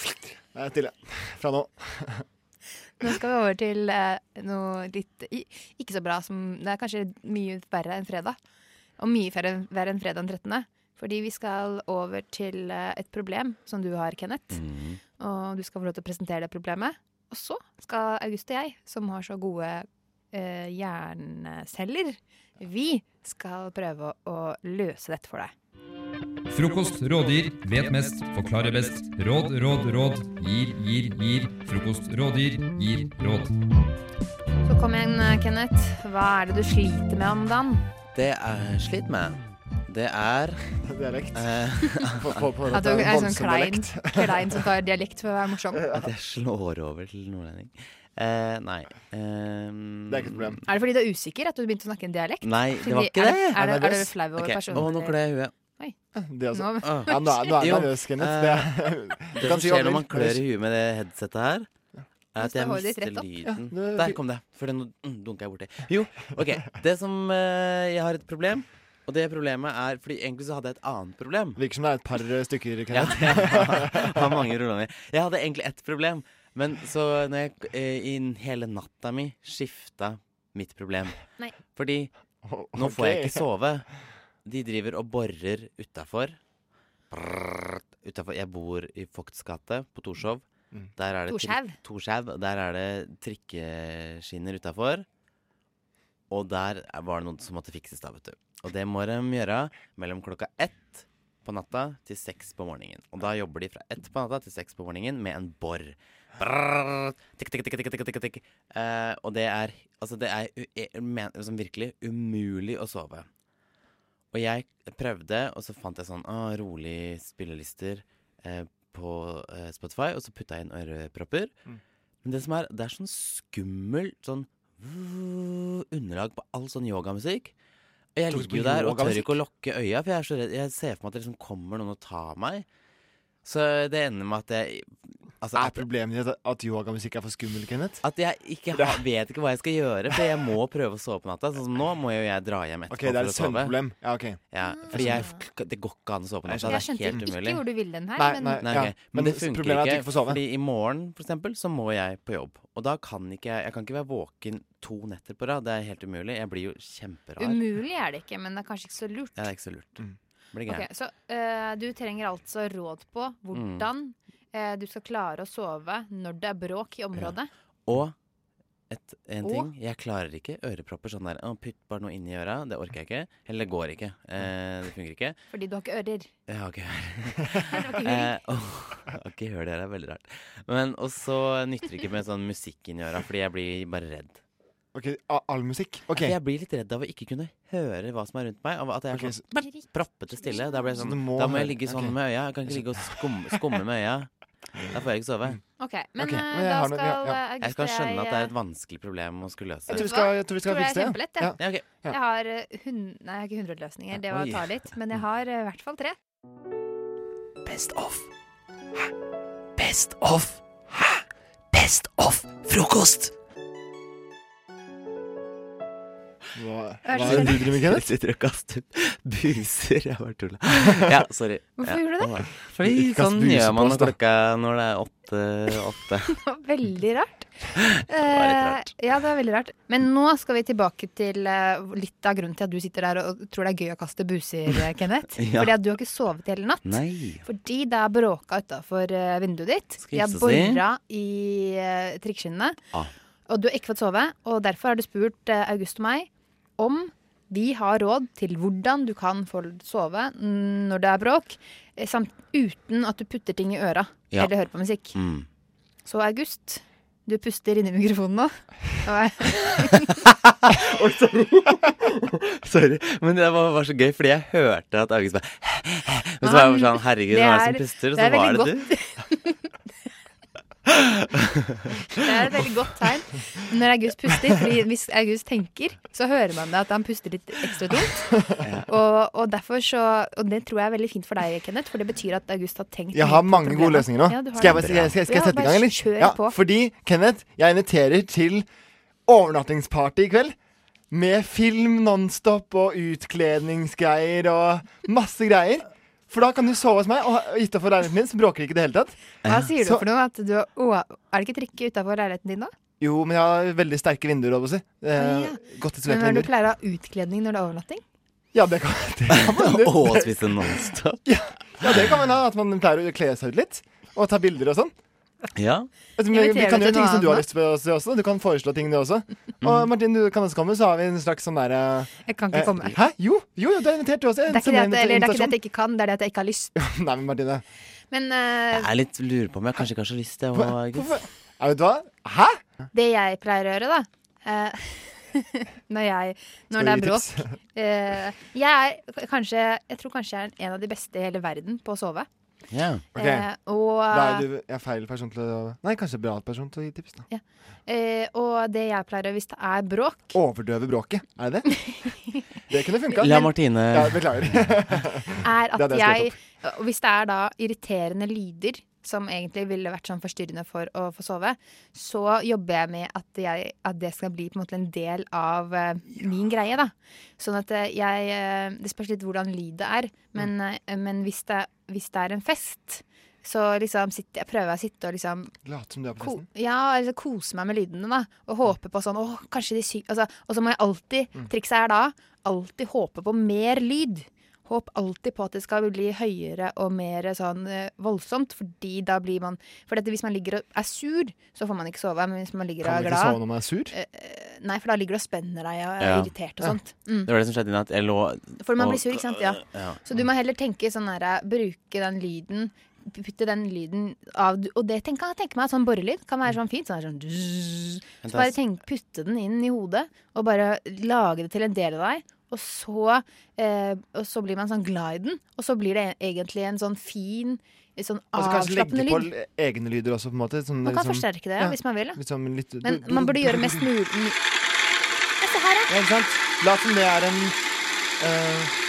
Nei, stille. Fra nå. nå skal vi over til eh, noe litt i- ikke så bra som Det er kanskje mye verre enn fredag. Og mye verre, verre enn fredag den 13. Fordi vi skal over til eh, et problem som du har, Kenneth. Og du skal få lov til å presentere det problemet. Og så skal August og jeg, som har så gode eh, hjerneceller, vi skal prøve å løse dette for deg. Frokost rådgir, vet mest, forklarer best. Råd, råd, råd. Gir, gir, gir. Frokost rådgir, gir råd. Så kom igjen, eh, Kenneth. Hva er det du sliter med om dagen? Det er slitt med. Det er Dialekt. Eh. At du er sånn klein, klein som tar dialekt for å være morsom? At jeg slår over til nordlending. Eh, nei. det er ikke et problem. Er det fordi du er usikker at du begynte å snakke en dialekt? Nei, det var Fordi- ikke er Er, det. Jeg det, er er, du nervøs. flau over Ok, personen? å, nå klør jeg i huet. Oi. Det altså. Nå- Ah. Ja, nå er- nå er jeg Jo, nervøs, Kenneth. eh, Det er- du Det kan som si skjer over. når man klør i huet med det headsetet her, er at står jeg håret ditt mister rett opp. lyden. Ja, det- Der kom det. For nå mm, dunka jeg borti. Jo, OK. Det som eh, Jeg har et problem. Og det problemet er Fordi egentlig så hadde jeg et annet problem. Virker som det er et par eh, stykker, Ja, Kenneth. jeg har mange rullaner. Jeg hadde egentlig ett problem, men så når jeg eh, i hele natta mi skifta mitt problem. Nei. Fordi Å, nå får jeg ok. ikke sove. De driver og borer utafor. Utafor Jeg bor i Vogts gate på Torshov. Der er det tri- Torshov? Torshov. Der er det trikkeskinner utafor. Og der var det noe som måtte fikses, da, vet du. Og det må de gjøre mellom klokka ett på natta til seks på morgenen. Og da jobber de fra ett på natta til seks på morgenen med en bor. Brrrr, tikk, tikk, tikk, tikk, tikk, tikk, tikk. Eh, og det er, altså det er u jeg men, liksom virkelig umulig å sove. Og jeg prøvde, og så fant jeg sånn ah, rolig spillelister eh, på eh, Spotify, og så putta jeg inn ørepropper. Mm. Men det som er, det er sånn skummelt sånn vuh, underlag på all sånn yogamusikk. Og jeg Tok du ligger på jo der og tør yogamusikk? ikke å lukke øya, for jeg er så redd. Jeg ser for meg at det liksom kommer noen og tar meg. Så det ender med at jeg altså, Er problemet ditt at yogamusikk er for skummel, Kenneth? At jeg ikke ha, vet ikke hva jeg skal gjøre, for jeg må prøve å sove på natta. Sånn som nå må jo jeg dra hjem etterpå Ok, det er for et å sove. søvnproblem. Ja, ok. Ja, fordi jeg, det går ikke an å sove på Jeg natta. skjønner. Det er Jeg skjønte helt ikke umulig. hvor du ville den her, Nei, men- nei, Nei, ja. ok. Men Men det s- funker problemet er at du ikke, ikke får sove. fordi i morgen for eksempel, så må jeg på jobb. Og da kan ikke jeg, jeg kan ikke være våken to netter på rad. Det er helt umulig. Jeg blir jo kjemperar. Umulig er det ikke, men det er kanskje ikke så lurt. Ja, det er ikke så lurt. Mm. Blir Ok, gæren. så eh, du trenger altså råd på hvordan eh, du skal klare å sove når det er bråk i området. Og et, en Og? ting. Jeg klarer ikke ørepropper sånn der. Å, putt bare noe inn i øra. Det orker jeg ikke. Eller det går ikke. Eh, det funker ikke. Fordi du har ikke ører. Jeg har ikke var ikke hørt. høring. Eh, åh, jeg har ikke hørt det her, er veldig rart. Men Og så nytter det ikke med sånn musikk inni øra, fordi jeg blir bare redd. Ok, a- All musikk? Ok. For Jeg blir litt redd av å ikke kunne høre hva som er rundt meg. Av at jeg er Ok, sånn bært, proppete stille. Da, blir jeg Så sånn, du må da må jeg høre- ligge sånn ok. med øya. Jeg kan ikke ligge og skumme, skumme med øya. Da får jeg ikke sove. Mm. Ok, men Ok. eh, Men jeg da har skal noe- ja, ja. eh, August Jeg skal og skjønne at det eh, er et vanskelig problem å skulle løse. Vet du hva? jeg er kjempelett, jeg. Ja, ok. Jeg har eh, hun- Nei, jeg har ikke 100 løsninger, det var å Oi. ta litt. Men jeg har eh, i hvert fall tre. Best of. Hæ? Best of. Hæ? Best of frokost! Hva, Hva er det hva som er det skjer? du driver med, Kenneth? Jeg sitter og kaster buser. Jeg bare tulla. Ja, sorry. Hvorfor gjorde du det? Åh, Fordi Ikke kast sånn buser gjør på man oss, når da. klokka når det er åtte. åtte. Det var veldig rart. rart. Eh, ja, det var veldig rart. Men nå skal vi tilbake til eh, litt av grunnen til at du sitter der og tror det er gøy å kaste buser, eh, Kenneth. Ja. Fordi at du har ikke sovet i hele natt. Nei. Fordi det er bråka utafor vinduet ditt. De har hilse og si. bora i uh, trikkskinnene. Ah. Og du har ikke fått sove. Og derfor har du spurt eh, August og meg om vi har råd til hvordan du kan få sove mm, når det er bråk, eh, samt uten at du putter ting i øra Ja. eller hører på musikk. Mm. Så August, du puster inni mikrofonen nå. Oi, sorry. sorry. Men det var, var så gøy, fordi jeg hørte at August bare Men så var jeg bare sånn Herregud, Det hva er er- det som puster? det Og så er var veldig det du. Det er et veldig godt tegn når August puster. Fordi hvis August tenker, så hører man det at han puster litt ekstra tungt. Og, og derfor så Og det tror jeg er veldig fint for deg, Kenneth, for det betyr at August har tenkt Jeg mye har på mange gode problemet. løsninger nå. Ja, du har skal jeg, det. bare- skal jeg, skal jeg, skal jeg Ja, sette i bare gang, eller? Kjør Ja, på. fordi, Kenneth, jeg inviterer til overnattingsparty i kveld. Med film nonstop og utkledningsgreier og masse greier. For da kan du sove hos meg, og utafor leiligheten min så bråker det ikke i det hele tatt. Hva sier du Så- for noe? At du, å, er det ikke trikk utafor leiligheten din da? Jo, men jeg har veldig sterke vinduer, holdt jeg på å si. Eh, Godt Men isolerte hva er det vinduer. du pleier å ha utkledning når det er overnatting? Ja, det kan, det kan man gjøre. Og spise Nonstop. Ja, det kan man ha, at man pleier å kle seg ut litt. Og ta bilder og sånn. Ja. Altså, men, Inviterer vi kan du gjøre til ting noe som du har annet? lyst på også. også. Du kan foreslå ting, du også. Mm. Og Martin, du kan også komme, så har vi en slags sånn derre Jeg kan ikke komme. Hæ? Jo, jo, jo, du er invitert, du også. Det er, ikke det, at, eller, det er ikke det at jeg ikke kan, det er det at jeg ikke har lyst. Nei, men Martine. Men eh, Jeg er litt lurer på om jeg kanskje ikke har så lyst til å Hvorfor? Ja, vet du hva? Hæ? det jeg pleier å gjøre, da eh, Når, jeg, Skal når det er du gi bråk tips? eh, Jeg er kanskje Jeg tror kanskje jeg er en av de beste i hele verden på å sove. Ja. Ok. Eh, og, Da er du jeg er feil person til å Nei, kanskje bra person til å gi tips, da. eh, og det jeg pleier å gjøre hvis det er bråk Overdøve bråket, er det det? Det kunne funka. La Martine- Ja, beklager. er Det at hadde jeg jeg og Hvis det er da irriterende lyder som egentlig ville vært sånn forstyrrende for å få sove, så jobber jeg med at, jeg, at det skal bli på en måte en del av eh, min greie. da. Sånn at eh, jeg eh, Det spørs litt hvordan lydet er, men, eh, men hvis, det, hvis det er en fest, så liksom sitter, jeg prøver jeg å sitte og liksom Late som du er på Ko festen. ja, eller så kose meg med lydene, da. Og håpe på sånn Åh, kanskje de synger altså, Og så må jeg alltid Mm. Trikset er da alltid håpe på mer lyd. Håp alltid på at det skal bli høyere og mer sånn eh, voldsomt, fordi da blir man For dette, hvis man ligger og er sur, så får man ikke sove. Men hvis man ligger Kan og er du ikke glad sove når man er sur? Eh, eh, Nei, for da ligger du og spenner deg og er sånn- Ja. irritert og Ja. sånt. Mm. Det var det som skjedde i natt. Jeg lå For man og- blir sur, ikke sant? Ja. Ja. Så du må heller tenke sånn her Bruke den lyden Putte den lyden av Og det tenker jeg tenker meg at Sånn borrelyd kan Mm. være sånn fint Sånn her sånn dzz. Så bare tenk, putte den inn i hodet Og bare lage det til en del av deg og så, eh, og så blir man sånn glad i den Og så blir det egentlig en sånn fin Sånn Og så Altså, kanskje avslappende legge på lyd l- egne lyder også, på en måte. sånn- Man kan sånn- forsterke det, hvis man vil, ja. Litt sånn litt- Men man burde gjøre mest mulig Ja, ikke sant? Lat som det er en eh,